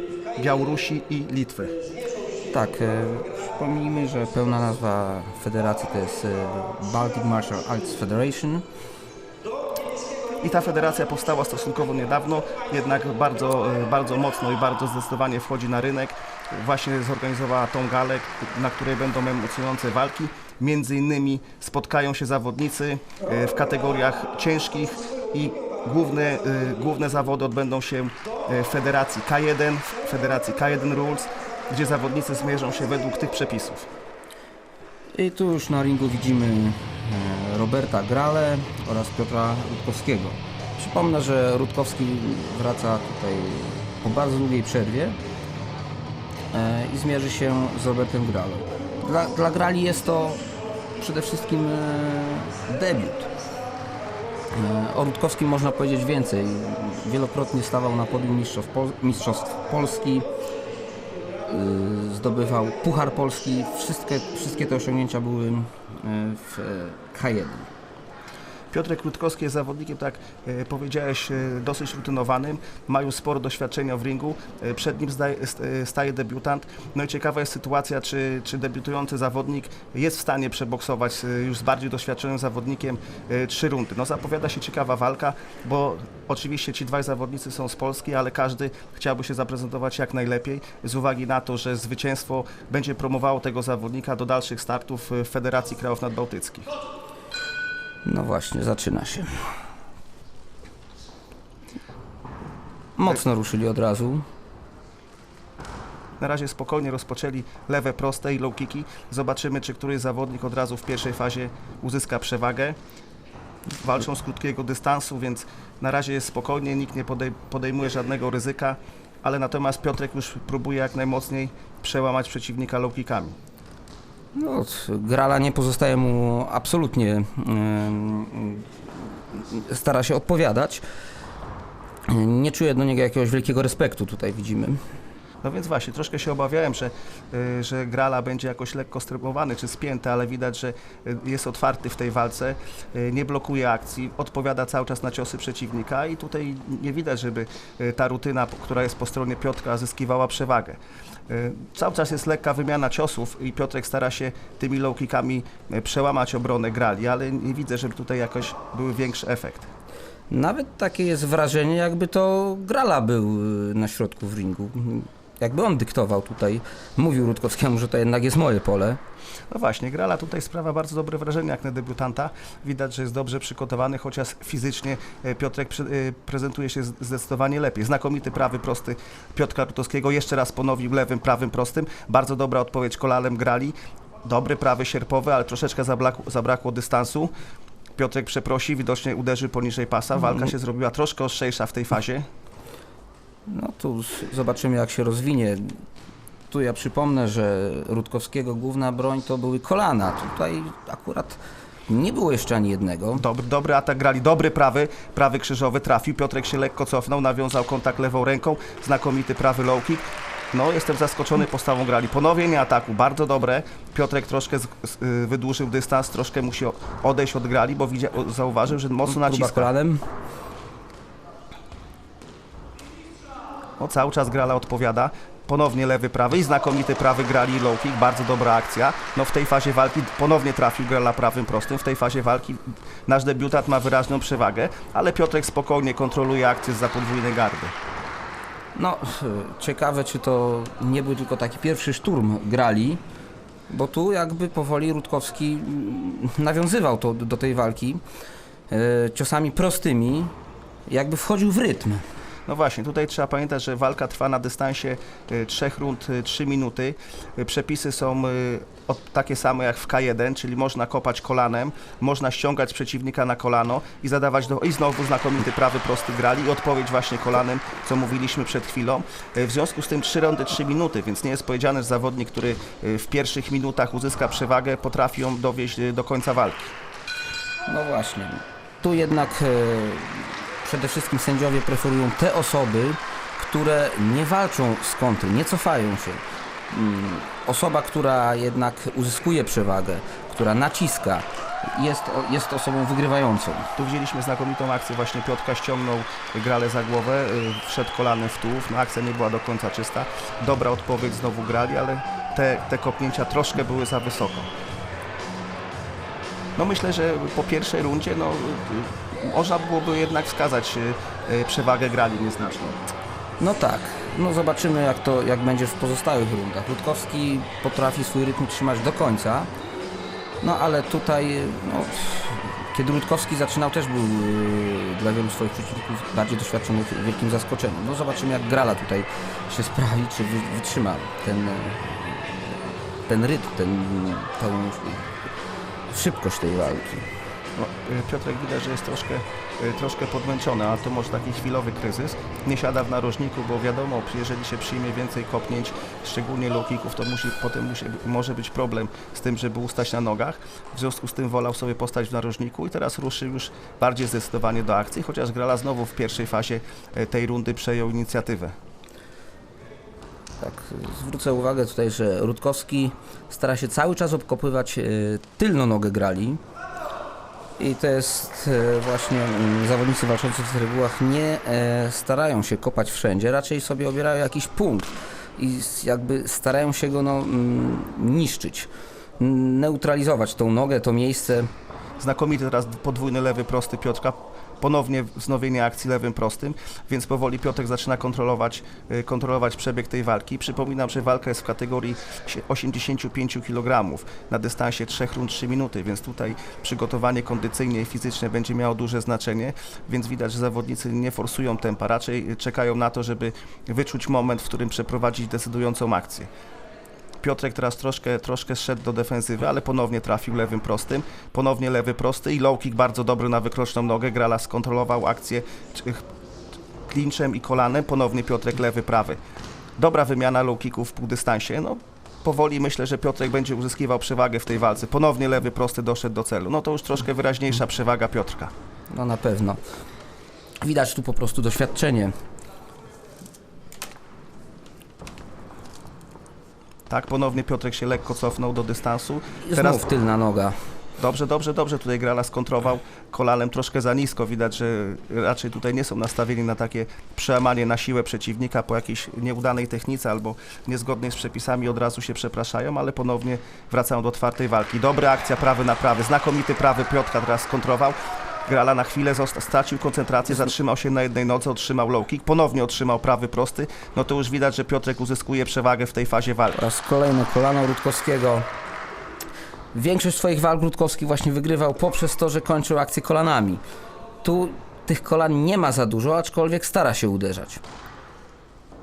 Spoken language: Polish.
Białorusi i Litwy. Tak, e, przypomnijmy, że pełna nazwa federacji to jest e, Baltic Martial Arts Federation. I ta federacja powstała stosunkowo niedawno, jednak bardzo, e, bardzo mocno i bardzo zdecydowanie wchodzi na rynek. Właśnie zorganizowała tą galę, na której będą emocjonujące walki. Między innymi spotkają się zawodnicy w kategoriach ciężkich i główne, główne zawody odbędą się w federacji K1, w federacji K1 Rules, gdzie zawodnicy zmierzą się według tych przepisów. I tu już na ringu widzimy e, Roberta Grale oraz Piotra Rutkowskiego. Przypomnę, że Rutkowski wraca tutaj po bardzo długiej przerwie e, i zmierzy się z Robertem Gralą. Dla, dla Grali jest to przede wszystkim e, debiut. O Rutkowskim można powiedzieć więcej. Wielokrotnie stawał na podium mistrzostw, Pol- mistrzostw Polski, zdobywał Puchar Polski. Wszystkie, wszystkie te osiągnięcia były y, w e, K1. Piotrek Krótkowski jest zawodnikiem, tak e, powiedziałeś, e, dosyć rutynowanym, ma już sporo doświadczenia w ringu, e, przed nim zdaje, st- e, staje debiutant. No i ciekawa jest sytuacja, czy, czy debiutujący zawodnik jest w stanie przeboksować już z bardziej doświadczonym zawodnikiem trzy rundy. No zapowiada się ciekawa walka, bo oczywiście ci dwaj zawodnicy są z Polski, ale każdy chciałby się zaprezentować jak najlepiej, z uwagi na to, że zwycięstwo będzie promowało tego zawodnika do dalszych startów w Federacji Krajów Nadbałtyckich. No właśnie, zaczyna się. Mocno ruszyli od razu. Na razie spokojnie rozpoczęli lewe proste i low kicki. Zobaczymy, czy któryś zawodnik od razu w pierwszej fazie uzyska przewagę. Walczą z krótkiego dystansu, więc na razie jest spokojnie, nikt nie podej- podejmuje żadnego ryzyka, ale natomiast Piotrek już próbuje jak najmocniej przełamać przeciwnika low kickami. No, Grala nie pozostaje mu absolutnie. stara się odpowiadać. Nie czuje do niego jakiegoś wielkiego respektu, tutaj widzimy. No więc właśnie, troszkę się obawiałem, że, y, że Grala będzie jakoś lekko stremowany czy spięty, ale widać, że y, jest otwarty w tej walce, y, nie blokuje akcji, odpowiada cały czas na ciosy przeciwnika i tutaj nie widać, żeby ta rutyna, która jest po stronie Piotra, zyskiwała przewagę. Cały czas jest lekka wymiana ciosów i Piotrek stara się tymi low kickami przełamać obronę Grali, ale nie widzę, żeby tutaj jakoś był większy efekt. Nawet takie jest wrażenie, jakby to Grala był na środku w ringu. Jakby on dyktował tutaj, mówił Rutkowskiemu, że to jednak jest moje pole. No właśnie, Grala tutaj sprawia bardzo dobre wrażenie jak na debiutanta. Widać, że jest dobrze przygotowany, chociaż fizycznie e, Piotrek e, prezentuje się zdecydowanie lepiej. Znakomity prawy prosty Piotra Rutowskiego, jeszcze raz ponowił lewym, prawym prostym. Bardzo dobra odpowiedź kolanem Grali. Dobry prawy sierpowy, ale troszeczkę zabrakło, zabrakło dystansu. Piotrek przeprosi, widocznie uderzył poniżej pasa. Walka się zrobiła troszkę ostrzejsza w tej fazie. No tu zobaczymy jak się rozwinie. Tu ja przypomnę, że Rutkowskiego główna broń to były kolana. Tutaj akurat nie było jeszcze ani jednego. Dobry, dobry atak grali, dobry prawy, prawy krzyżowy trafił, Piotrek się lekko cofnął, nawiązał kontakt lewą ręką, znakomity prawy low kick. No, jestem zaskoczony postawą grali. Ponowienie ataku, bardzo dobre. Piotrek troszkę z, z, wydłużył dystans, troszkę musi odejść od grali, bo widzia, o- zauważył, że mocno Próba naciska. kolanem. No, cały czas grala odpowiada. Ponownie lewy, prawy i znakomity prawy grali low kick, bardzo dobra akcja. No w tej fazie walki ponownie trafił grala prawym prostym. W tej fazie walki nasz debiutant ma wyraźną przewagę, ale Piotrek spokojnie kontroluje akcję z podwójnej gardy. No, ciekawe czy to nie był tylko taki pierwszy szturm grali, bo tu jakby powoli Rutkowski nawiązywał to do tej walki e, ciosami prostymi, jakby wchodził w rytm. No właśnie, tutaj trzeba pamiętać, że walka trwa na dystansie y, trzech rund 3 minuty. Y, Przepisy są y, takie same jak w K1, czyli można kopać kolanem, można ściągać przeciwnika na kolano i zadawać do, i znowu znakomity prawy prosty grali i odpowiedź właśnie kolanem, co mówiliśmy przed chwilą. Y, W związku z tym 3 rundy 3 minuty, więc nie jest powiedziane, że zawodnik, który y, w pierwszych minutach uzyska przewagę, potrafi ją dowieść y, do końca walki. No właśnie. Tu jednak przede wszystkim sędziowie preferują te osoby, które nie walczą z kontry, nie cofają się. Mm, Osoba, która jednak uzyskuje przewagę, która naciska, jest, jest osobą wygrywającą. Tu widzieliśmy znakomitą akcję, właśnie Piotrka ściągnął grale za głowę, y, wszedł kolanem w tułów, no akcja nie była do końca czysta. Dobra odpowiedź znowu grali, ale te, te kopnięcia troszkę były za wysoko. No myślę, że po pierwszej rundzie no, y, można byłoby jednak wskazać y, y, przewagę grali nieznaczną. No tak, no zobaczymy jak to jak będzie w pozostałych rundach. Rutkowski potrafi swój rytm trzymać do końca, no ale tutaj, no, kiedy Rutkowski zaczynał też był yy, dla wielu swoich przeciwników bardziej doświadczonych wielkim zaskoczeniem. No zobaczymy jak Grala tutaj się sprawi, czy wy, wytrzyma ten, ten rytm, ten, tą szybkość tej walki. Y, Piotrek widać, że jest troszkę, y, troszkę podmęczony, a to może taki chwilowy kryzys. Nie siada w narożniku, bo wiadomo, jeżeli się przyjmie więcej kopnięć, szczególnie low to musi, potem musi, może być problem z tym, żeby ustać na nogach. W związku z tym wolał sobie postać w narożniku i teraz ruszy już bardziej zdecydowanie do akcji, chociaż Grala znowu w pierwszej fazie y, tej rundy przejął inicjatywę. Tak, zwrócę uwagę tutaj, że Rutkowski stara się cały czas obkopywać e, tylną nogę grali. I to jest e, właśnie mm, zawodnicy walczący w regułach nie e, starają się kopać wszędzie, raczej sobie obierają jakiś punkt i jakby starają się go no, mm, niszczyć, neutralizować tą nogę, to miejsce. Znakomity teraz podwójny lewy prosty Piotrka. Ponownie wznowienie akcji lewym prostym, więc powoli Piotrek zaczyna kontrolować, y, kontrolować przebieg tej walki. Przypominam, że walka jest w kategorii sie- 85 kg na dystansie 3 rund 3 minuty, więc tutaj przygotowanie kondycyjne i fizyczne będzie miało duże znaczenie, więc widać, że zawodnicy nie forsują tempa, raczej czekają na to, żeby wyczuć moment, w którym przeprowadzić decydującą akcję. Piotrek teraz troszkę, troszkę zszedł do defensywy, ale ponownie trafił lewym prostym. Ponownie lewy prosty i low kick bardzo dobry na wykroczną nogę. Grala skontrolował akcję klinczem i kolanem. Ponownie Piotrek lewy, prawy. Dobra wymiana low kicków w półdystansie. No, powoli myślę, że Piotrek będzie uzyskiwał przewagę w tej walce. Ponownie lewy prosty doszedł do celu. No to już troszkę wyraźniejsza przewaga Piotrka. No na pewno. Widać tu po prostu doświadczenie. Tak, ponownie Piotrek się lekko cofnął do dystansu. I Teraz znów tylna noga. Dobrze, dobrze, dobrze tutaj Grala skontrował kolanem troszkę za nisko. Widać, że raczej tutaj nie są nastawieni na takie przełamanie na siłę przeciwnika po jakiejś nieudanej technice albo niezgodnej z przepisami od razu się przepraszają, ale ponownie wracają do otwartej walki. Dobra akcja, prawy na prawy. Znakomity prawy Piotka teraz skontrował. Grala na chwilę stracił koncentrację, zatrzymał się na jednej nodze, otrzymał low kick, ponownie otrzymał prawy prosty. No to już widać, że Piotrek uzyskuje przewagę w tej fazie walki. Po raz kolejny kolano Rutkowskiego. Większość swoich walk Rutkowski właśnie wygrywał poprzez to, że kończył akcję kolanami. Tu tych kolan nie ma za dużo, aczkolwiek stara się uderzać.